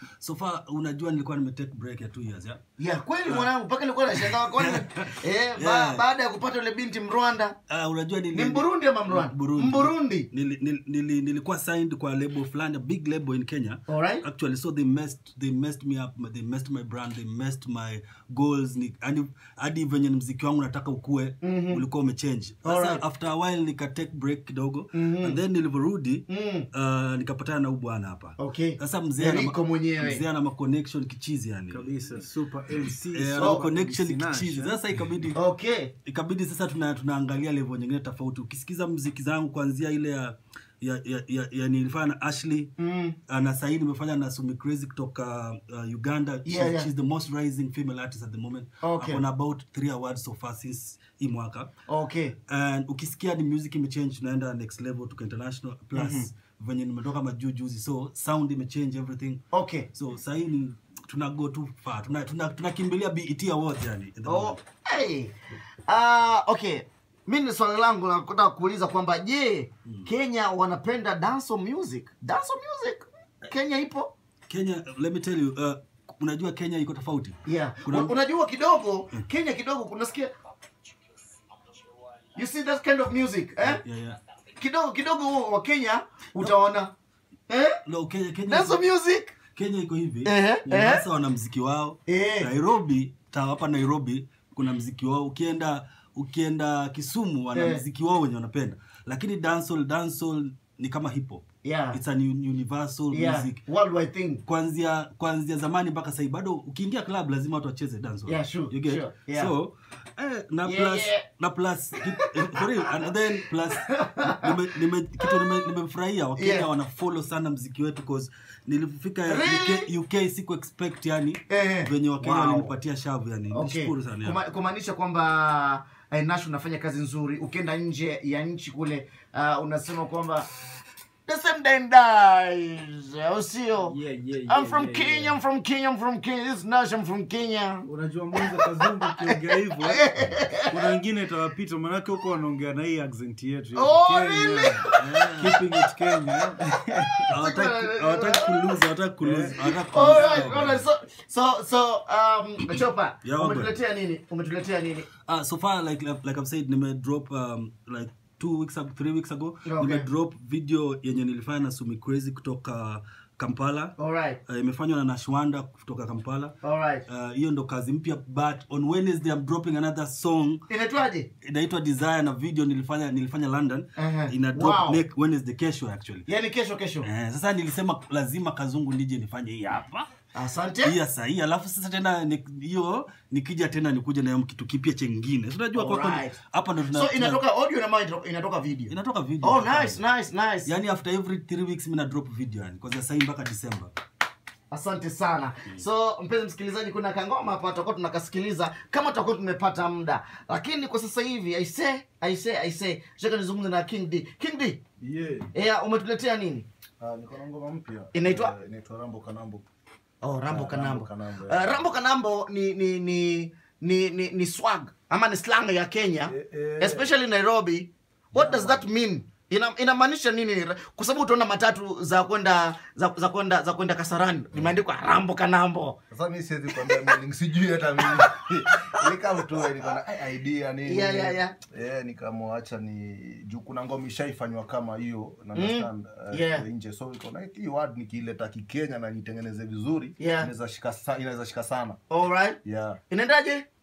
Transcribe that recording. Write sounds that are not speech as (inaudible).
So far unajua nilikuwa nimetake break ya years yeah? Ya kweli mwanangu mpaka nilikuwa nashangaa kwani (laughs) eh, ba, Yeah. baada ya kupata yule binti mrwanda Uh, unajua nili, ni mburundi ama mrwanda Burundi. mburundi Nili, nili, nili, nilikuwa signed kwa label fulani big label in kenya All right. actually so they messed they messed me up they messed my brand they messed my goals ni hadi hadi venye mziki wangu nataka ukue mm -hmm. ulikuwa umechange sasa right. after a while nika take break kidogo mm -hmm. and then nilivyorudi Mm. uh, nikapatana na huyu bwana hapa okay sasa mzee ana mzee ana ma connection kichizi yani kabisa super Eh, connection kichizi eh. sasa ikabidi okay. ikabidi sasa tuna, tunaangalia level nyingine tofauti. Ukisikiza mziki zangu kuanzia ile ya ya, ya, ya, ya nilifanya na ashley mm. uh, na sahii nimefanya na sumi crazy kutoka uh, uganda. Yeah, she's, yeah. she's the most rising female artist at the moment. Okay. Akona about three awards so far since hii mwaka. Okay. And ukisikia ni music imechange tunaenda next level tuka international. Plus venye nimetoka majuu juzi so sound imechange everything. Okay. So sahii ni tuna go too far tunakimbilia tuna, tunakimbilia bet awards yani Oh, hey. Ah, okay Mimi swali langu nataka kuuliza kwamba je kenya wanapenda dancehall music dancehall music kenya ipo kenya let me tell you uh, unajua kenya iko tofauti yeah Kuna- unajua kidogo kenya kidogo kunasikia you see that kind of music eh? yeah, yeah. yeah. kidogo kidogo wa kenya utaona No. eh? No, kenya, kenya, Dance music kenya iko hivi. Mombasa wana mziki wao. Nairobi ta hapa nairobi kuna mziki wao. Ukienda ukienda kisumu wana mziki wao wenye wanapenda. Lakini dancehall dancehall ni kama hip hop Yeah. it's an universal Yeah. music Worldwide thing. kwanzia kwanzia zamani mpaka sahii bado ukiingia club lazima watu wacheze dance Yeah, sure, you get sure, yeah. so eh, na Yeah, plus yeah. na plus eh, for real and then plus nime, nime, kitu nime- nimefurahia wakenya Yeah. wana follow sana mziki wetu cause nilifika Really? UK, UK siku expect yani Eh. venye wakenya Wow. walinipatia shavu yani Okay. nishukuru sana yani. Kuma- kumaanisha kwamba eh, Nash unafanya kazi nzuri ukienda nje ya nchi kule uh, unasema kwamba the same day dies au sio Yeah, yeah, I'm from yeah, Kenya yeah. I'm from Kenya I'm from Kenya this is Nash I'm from Kenya unajua mwanza kazungu kiongea hivyo (laughs) kuna wengine itawapita manake huko wanaongea na hii accent yetu Oh, Kenya. really? Yeah. keeping it Kenya Hawataki- hawataki kulose hawataki kulose All right, all right. So, so, so, um, Chopa, Yeah, okay. umetuletea nini? Umetuletea nini? uh, so far like like, like I've said nime drop um, like two weeks ago, three weeks ago Okay. nime drop video yenye nilifanya na Sumi Crazy kutoka Kampala Alright, uh, imefanywa na Nashwanda kutoka Kampala alright. Uh, hiyo ndo kazi mpya but on Wednesday I'm dropping another song Inaitwaje? inaitwa Desire na video nilifanya nilifanya London Uh -huh. ina drop Wow. next Wednesday kesho actually Yaani kesho kesho. eh, sasa nilisema lazima kazungu nije nifanye hii hapa Asante. Iya ya sahii alafu sasa tena hiyo ni- nikija tena nikuja nayo kitu kipya chengine. Unajua kwa kweli hapa ndo tuna- So inatoka audio na inatoka, inatoka video. inatoka video. Oh, nice, nice, nice. yani after every three weeks mina drop video yani kwanzia sahii mpaka december. Asante sana. So mpenzi msikilizaji kuna kangoma hapa tutakuwa tunakasikiliza kama tutakuwa tumepata muda. Lakini kwa sasa hivi aise aise aise shaka nizungumze na king d. King d yeah. yeah, umetuletea nini? Ah, niko na ngoma mpya. Inaitwa? uh, inaitwa rambo kanambo oh, rambo kanambo. Rambo Kanambo, uh, rambo kanambo ni ni ni ni, ni, ni swag ama ni slang ya kenya Eh, eh. especially nairobi. What does that mean ina inamaanisha nini? Kwa sababu utaona matatu za kwenda za, za kwenda za kwenda kasarani limeandikwa rambo kanambo. Sasa mimi siwezi kuambia mimi sijui hata mimi. (laughs) Nika mtu niko na idea nini. Yeah, yeah, yeah. eh nikamwacha ni juu kuna ngoma ishaifanywa kama hiyo na Mm. understand eh, Yeah. nje. So iko na hii word nikileta kikenya na nitengeneze vizuri Yeah. inaweza shika inaweza shika sana. All right. Yeah. Inaendaje?